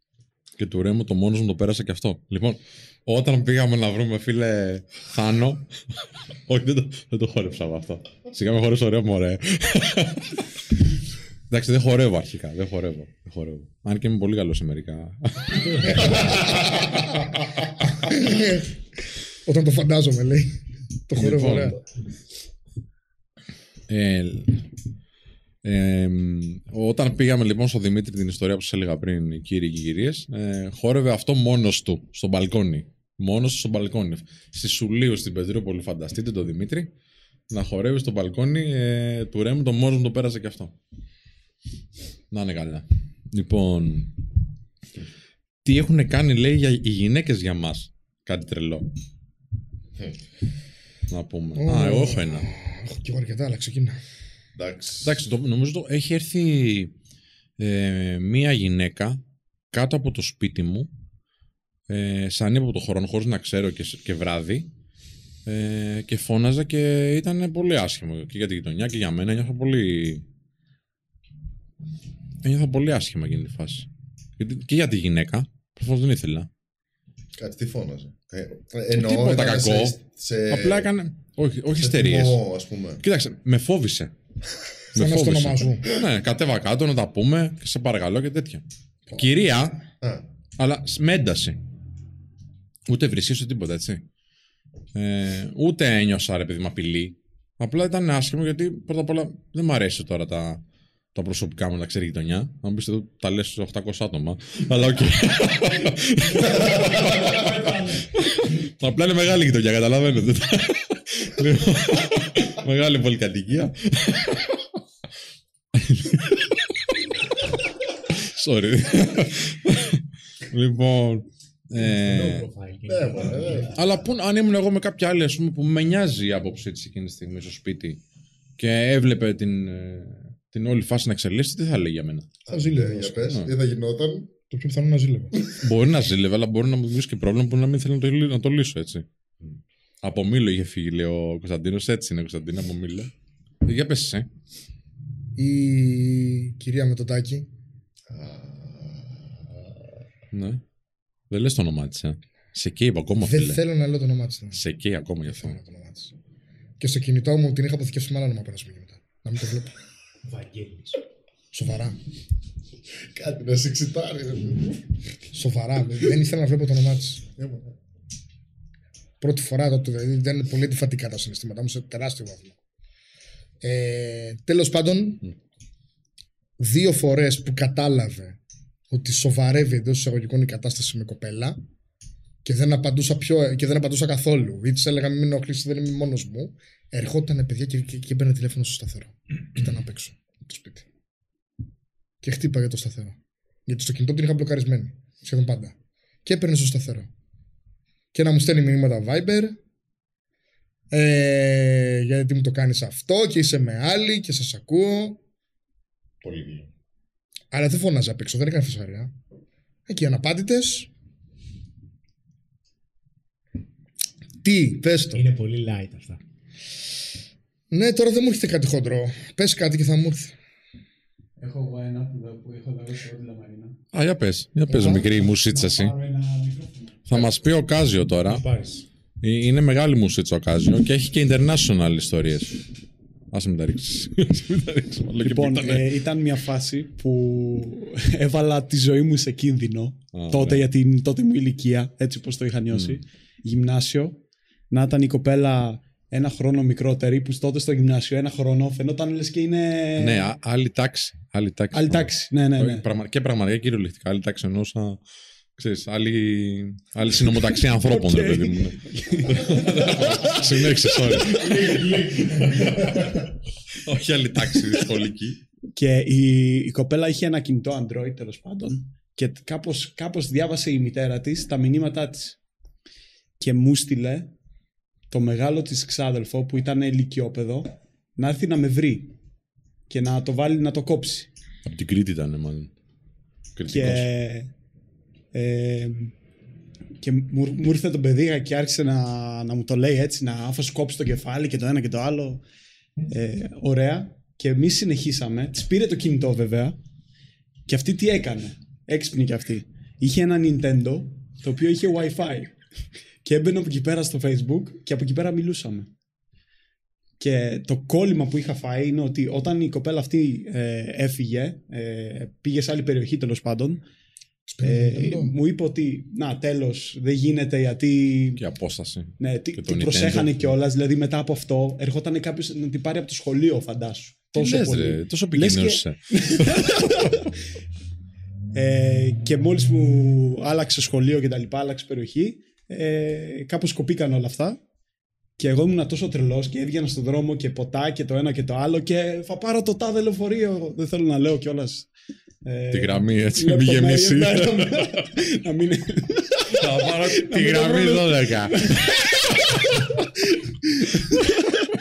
Και του Ρέμου το μόνος μου το πέρασε και αυτό. Λοιπόν, όταν πήγαμε να βρούμε φίλε Θάνο. Όχι, δεν το, δεν το χόρεψα με αυτό. Σιγά με χόρεψε ωραίο μωρέ. Εντάξει, δεν χορεύω αρχικά. Δεν χορεύω. Δεν χορεύω. Αν και είμαι πολύ καλός σε μερικά. Όταν το φαντάζομαι, λέει. Το χορεύω Λοιπόν, ωραία. Ε, ε, όταν πήγαμε λοιπόν στο Δημήτρη την ιστορία που σας έλεγα πριν, οι κύριοι και οι κυρίες, ε, χόρευε αυτό μόνος του στο μπαλκόνι. Μόνος του στο μπαλκόνι. Στη Σουλίου στην Πετρούπολη, φανταστείτε το Δημήτρη, να χορεύει στο μπαλκόνι ε, του Ρέμου, το μόνος μου το πέρασε και αυτό. Να είναι καλά. Λοιπόν, τι έχουν κάνει λέει για οι γυναίκες για μας. Κάτι τρελό. Να πούμε. Α, εγώ έχω ένα. Έχω και εγώ αρκετά, αλλά ξεκινά. Εντάξει. Εντάξει, το, νομίζω το έχει έρθει ε, μία γυναίκα κάτω από το σπίτι μου ε, σαν από το χρόνο χωρίς να ξέρω και, σ- και βράδυ ε, και φώναζα και ήταν πολύ άσχημο και για τη γειτονιά και για μένα νιώθω πολύ ένιωθα πολύ άσχημα εκείνη τη φάση Γιατί- και για τη γυναίκα προφανώς δεν ήθελα Κάτι τι φώναζε; Ε, εννοώ, Τίποτα ήταν κακό. Σε, σε, απλά έκανε όχι, όχι σε ιστερίες θυμό, ας πούμε. κοίταξε με φόβησε Σαν να στο όνομά σου. ναι κατέβα κάτω να τα πούμε και σε παρακαλώ και τέτοια κυρία Α, αλλά σ- με ένταση. Ούτε βρυσίε ούτε τίποτα, έτσι. Ε, ούτε ένιωσα ρε παιδί μου απειλή. Απλά ήταν άσχημο γιατί πρώτα απ' όλα δεν μου αρέσει τώρα τα, τα προσωπικά μου να ξέρει η γειτονιά. Αν μου πεις εδώ τα λες σε 800 άτομα. Αλλά οκ. Απλά είναι μεγάλη γειτονιά, καταλαβαίνετε. Λοιπόν, μεγάλη πολυκατοικία. Sorry. λοιπόν. Ε, ναι, μωρέ, ναι. αλλά που, αν ήμουν εγώ με κάποια άλλη ας πούμε, που με νοιάζει η άποψή τη εκείνη τη στιγμή στο σπίτι και έβλεπε την, ε, την όλη φάση να εξελίσσεται, τι θα λέει για μένα; Θα ζήλευε. Ε, Για βασικά. πες, Ναι. τι θα γινόταν. Το πιο πιθανό είναι να ζήλευε. μπορεί να ζήλευε, αλλά μπορεί να μου δημιουργήσει και πρόβλημα που να μην θέλω να το, λύ- να το λύσω έτσι. Από Μήλο είχε φύγει, λέει ο Κωνσταντίνος. Έτσι είναι, Κωνσταντίνο, από Μήλο. Ε, Για πες εσύ. Η κυρία με το τάκι. Ναι. Δεν λες το όνομά της, ε. Σε καίει ακόμα, Δεν φίλε. θέλω να λέω το όνομά της. Δεν Σε καίει ακόμα γι' θέλω να αυτό. λέω το όνομά της. Και στο κινητό μου την είχα αποθηκεύσει με άλλο όνομα πέρασμα και μετά. Να μην το βλέπω. Βαγγέλης. Σοβαρά. Κάτι να σε εξητάρει. ρε παιδί. Σοβαρά. δεν ήθελα να βλέπω το όνομά της. Ε, μωρέ. Πρώτη φορά τότε, δηλαδή ήταν πολύ αντιφατικά τα συναισθήματά μου σε τεράστιο βαθμό. Ε, τέλος πάντων, δύο φορές που κατάλαβε ότι σοβαρεύει εντός εισαγωγικών η κατάσταση με κοπέλα και δεν απαντούσα, πιο, και δεν απαντούσα καθόλου. Ή της έλεγα μην με ενοχλήσει, δεν είμαι μόνος μου. Ερχόταν παιδιά και, και, και έμπαινε τηλέφωνο στο σταθερό. Και ήταν απ' έξω από το σπίτι. Και χτύπαγε το σταθερό. Γιατί στο κινητό την είχα μπλοκαρισμένη. Σχεδόν πάντα. Και έπαιρνε στο σταθερό και να μου στέλνει μηνύματα Viber ε, γιατί μου το κάνεις αυτό και είσαι με άλλη και σας ακούω Πολύ γλυκό. αλλά δεν φώναζε απ' έξω, δεν έκανε φασαρία εκεί αναπάντητες τι, πες το Είναι πολύ light αυτά. ναι τώρα δεν μου έρχεται κάτι χοντρό πες κάτι και θα μου έρθει Έχω εγώ ένα που, δω- που έχω δώσει εγώ τη Λαμαρίνα. Α, για πες. Για πες, Εγώ. μικρή μουσίτσα εσύ. Πάρω ένα μικρόφωνο. Θα μας πει ο Κάζιο Να τώρα. πάρεις. Ε, Είναι μεγάλη μουσίτσα ο Κάζιο και έχει και international ιστορίες. Ας μην τα ρίξεις. Ας μην τα ρίξεις. μάλλον και Λοιπόν, που ήταν. ε, ήταν μια φάση που έβαλα τη ζωή μου σε κίνδυνο Α, τότε ωραία. για την τότε μου ηλικία, έτσι όπως το είχα νιώσει. Γυμνάσιο, να ήταν η κοπέλα ένα χρόνο μικρότερη, που τότε στο γυμνάσιο ένα χρόνο φαινόταν λες και είναι Ναι, α- άλλη τάξη. Άλλη τάξη. άλλη τάξη. Ναι, ναι, Όχι, ναι. πραγμα- Και πραγματικά κυριολεκτικά άλλη τάξη εννοούσα. Ξέρεις, άλλη, άλλη συνομοταξία ανθρώπων, ρε παιδί μου. ναι. Συνέχισε, sorry. Όχι άλλη τάξη σχολική. Και η, η κοπέλα είχε ένα κινητό Android τέλος πάντων και κάπως, κάπως διάβασε η μητέρα της τα μηνύματά της. Και μου στείλε το μεγάλο της ξάδελφο που ήταν ηλικιόπεδο να έρθει να με βρει. και να το βάλει να το κόψει. Από την Κρήτη ήταν, μάλλον. Κριτικός. Και, ε, και μου, μου ήρθε το παιδί και άρχισε να, να μου το λέει έτσι, να άφα σου κόψει το κεφάλι και το ένα και το άλλο. Ε, ωραία. Και εμείς συνεχίσαμε. Της πήρε το κινητό βέβαια. Και αυτή τι έκανε. Έξυπνη κι αυτή. Είχε ένα Nintendo το οποίο είχε Wi-Fi. Και έμπαινε από εκεί πέρα στο Facebook και από εκεί πέρα μιλούσαμε. Και το κόλλημα που είχα φάει είναι ότι όταν η κοπέλα αυτή ε, έφυγε, ε, πήγε σε άλλη περιοχή τέλος πάντων, ε, μου είπε ότι να τέλος δεν γίνεται γιατί Και απόσταση. ναι, τι, και τι το προσέχανε Nintendo. κιόλας. Δηλαδή μετά από αυτό έρχονταν κάποιος να την πάρει από το σχολείο, φαντάσου. Τι Τόσο λες, πολύ. ρε, τόσο Λες επικίνδυνος και- είσαι. Ε, και μόλις μου άλλαξε σχολείο και τα λοιπά, άλλαξε περιοχή, ε, κάπως κοπήκαν όλα αυτά. Και εγώ ήμουν τόσο τρελός και έβγαινα στον δρόμο και ποτά και το ένα και το άλλο και θα πάρω το τάδε λεωφορείο. Δεν θέλω να λέω κιόλας. Ε, Τη γραμμή έτσι, μη λεπτομέρειες, γεμίσει. ναι, να μην- να μην Θα πάρω τη μην το γραμμή βρω. 12.